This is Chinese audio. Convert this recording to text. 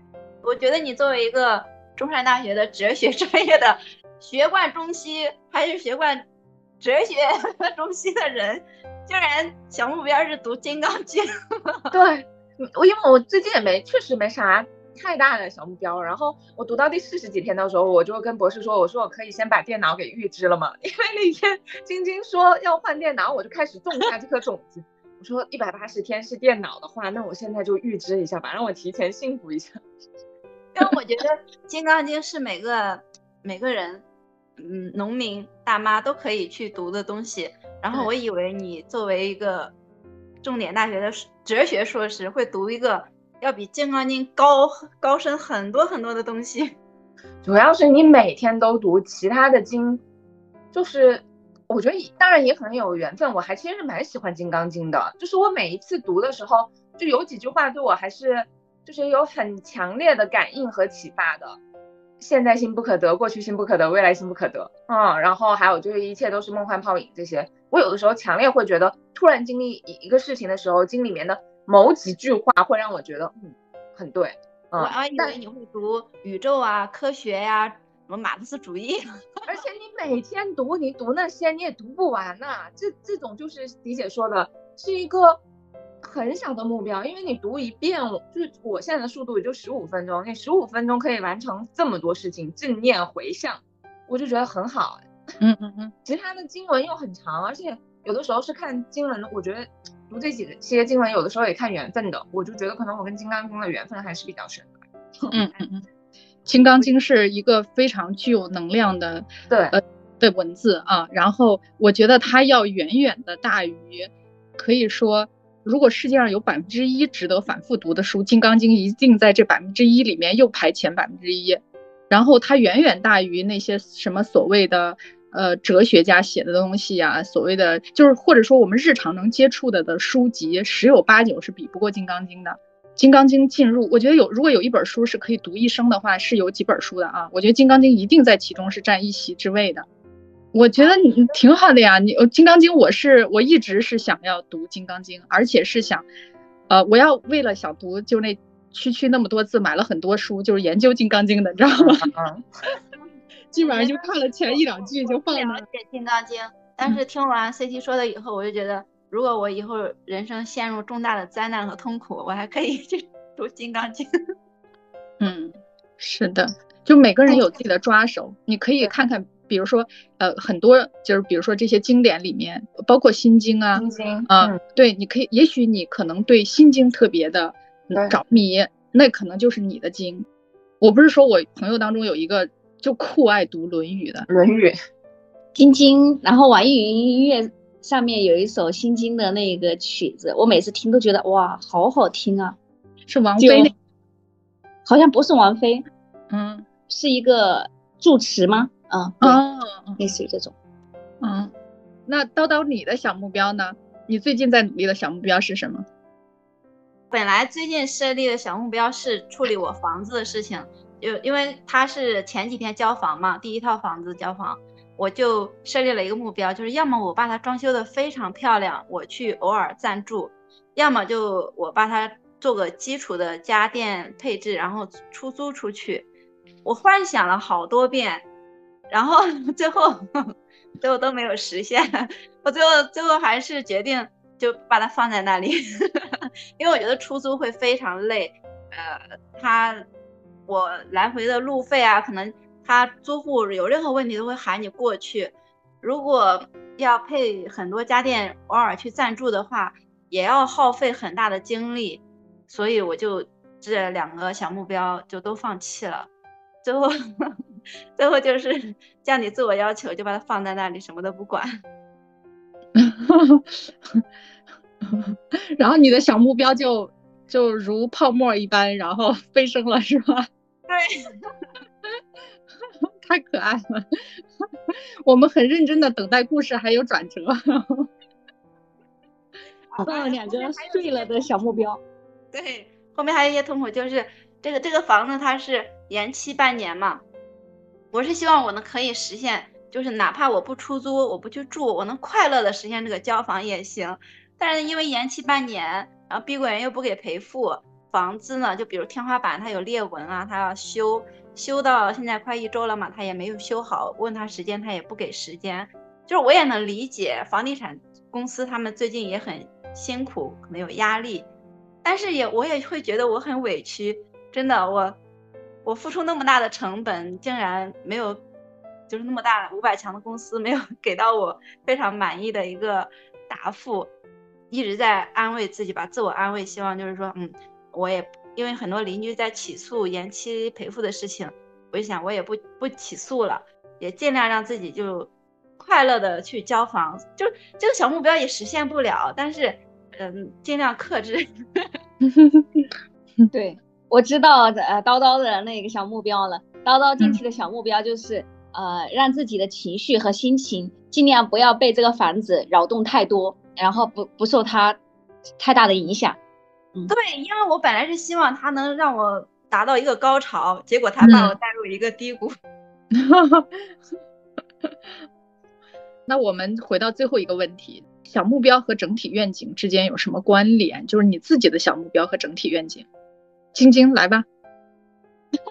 我觉得你作为一个中山大学的哲学专业的学贯中西，还是学贯哲学 中西的人，竟然小目标是读《金刚经》。对，我因为我最近也没确实没啥。太大的小目标，然后我读到第四十几天的时候，我就跟博士说：“我说我可以先把电脑给预支了嘛？因为那天晶晶说要换电脑，我就开始种下这颗种子。我说一百八十天是电脑的话，那我现在就预支一下吧，让我提前幸福一下。因为我觉得《金刚经》是每个每个人，嗯，农民大妈都可以去读的东西。然后我以为你作为一个重点大学的哲学硕士，会读一个。要比《金刚经》高高深很多很多的东西，主要是你每天都读其他的经，就是我觉得当然也可能有缘分，我还其实蛮喜欢《金刚经》的，就是我每一次读的时候，就有几句话对我还是就是有很强烈的感应和启发的。现在心不可得，过去心不可得，未来心不可得，嗯，然后还有就是一切都是梦幻泡影这些，我有的时候强烈会觉得，突然经历一一个事情的时候，经里面的。某几句话会让我觉得，嗯，很对。我还以为你会读宇宙啊、科学呀、什么马克思主义。而且你每天读，你读那些你也读不完呐。这这种就是迪姐说的，是一个很小的目标，因为你读一遍，就是我现在的速度也就十五分钟，你十五分钟可以完成这么多事情，正念回向，我就觉得很好。嗯嗯嗯。其他的经文又很长，而且有的时候是看经文，我觉得。读这几些经文，有的时候也看缘分的。我就觉得可能我跟《金刚经》的缘分还是比较深的。嗯嗯嗯，《金刚经》是一个非常具有能量的对呃的文字啊。然后我觉得它要远远的大于，可以说，如果世界上有百分之一值得反复读的书，《金刚经》一定在这百分之一里面又排前百分之一。然后它远远大于那些什么所谓的。呃，哲学家写的东西呀，所谓的就是或者说我们日常能接触的的书籍，十有八九是比不过《金刚经》的。金刚经》进入，我觉得有如果有一本书是可以读一生的话，是有几本书的啊。我觉得《金刚经》一定在其中是占一席之位的。我觉得你挺好的呀，你《金刚经》我是我一直是想要读《金刚经》，而且是想，呃，我要为了想读就那区区那么多字，买了很多书，就是研究《金刚经》的，你知道吗？基本上就看了前一两句就放了。了解《金刚经》，但是听完 CT 说的以后，我就觉得。如果我以后人生陷入重大的灾难和痛苦，我还可以 去读《金刚经 》。嗯，是的，就每个人有自己的抓手，你可以看看，比如说，呃，很多就是比如说这些经典里面，包括《心经》啊，心经，嗯，对，你可以，也许你可能对《心经》特别的着迷，那可能就是你的经。我不是说我朋友当中有一个就酷爱读《论语》的，《论语》、《心经》，然后网易云音乐。上面有一首《心经》的那个曲子，我每次听都觉得哇，好好听啊！是王菲？好像不是王菲，嗯，是一个住持吗？嗯，哦，类似于这种。嗯，那叨叨你的小目标呢？你最近在努力的小目标是什么？本来最近设立的小目标是处理我房子的事情，就因为他是前几天交房嘛，第一套房子交房。我就设立了一个目标，就是要么我把它装修的非常漂亮，我去偶尔暂住；要么就我把它做个基础的家电配置，然后出租出去。我幻想了好多遍，然后 最后最后都没有实现。我最后最后还是决定就把它放在那里，因为我觉得出租会非常累。呃，它我来回的路费啊，可能。他租户有任何问题都会喊你过去，如果要配很多家电，偶尔去暂住的话，也要耗费很大的精力，所以我就这两个小目标就都放弃了。最后，最后就是叫你自我要求，就把它放在那里，什么都不管。然后你的小目标就就如泡沫一般，然后 飞升了，是吧？对。太可爱了，我们很认真的等待故事还有转折。放了两个碎了的小目标，对，后面还有一些痛苦，就是这个这个房子它是延期半年嘛，我是希望我能可以实现，就是哪怕我不出租，我不去住，我能快乐的实现这个交房也行。但是因为延期半年，然后碧桂园又不给赔付，房子呢，就比如天花板它有裂纹啊，它要修。修到现在快一周了嘛，他也没有修好。问他时间，他也不给时间。就是我也能理解，房地产公司他们最近也很辛苦，可能有压力。但是也我也会觉得我很委屈，真的，我我付出那么大的成本，竟然没有，就是那么大五百强的公司没有 给到我非常满意的一个答复，一直在安慰自己吧，自我安慰，希望就是说，嗯，我也。因为很多邻居在起诉延期赔付的事情，我就想我也不不起诉了，也尽量让自己就快乐的去交房，就这个小目标也实现不了，但是嗯，尽量克制。对，我知道呃叨叨的那个小目标了，叨叨近期的小目标就是呃让自己的情绪和心情尽量不要被这个房子扰动太多，然后不不受它太大的影响。对，因为我本来是希望他能让我达到一个高潮，结果他把我带入一个低谷。那我们回到最后一个问题：小目标和整体愿景之间有什么关联？就是你自己的小目标和整体愿景。晶晶，来吧。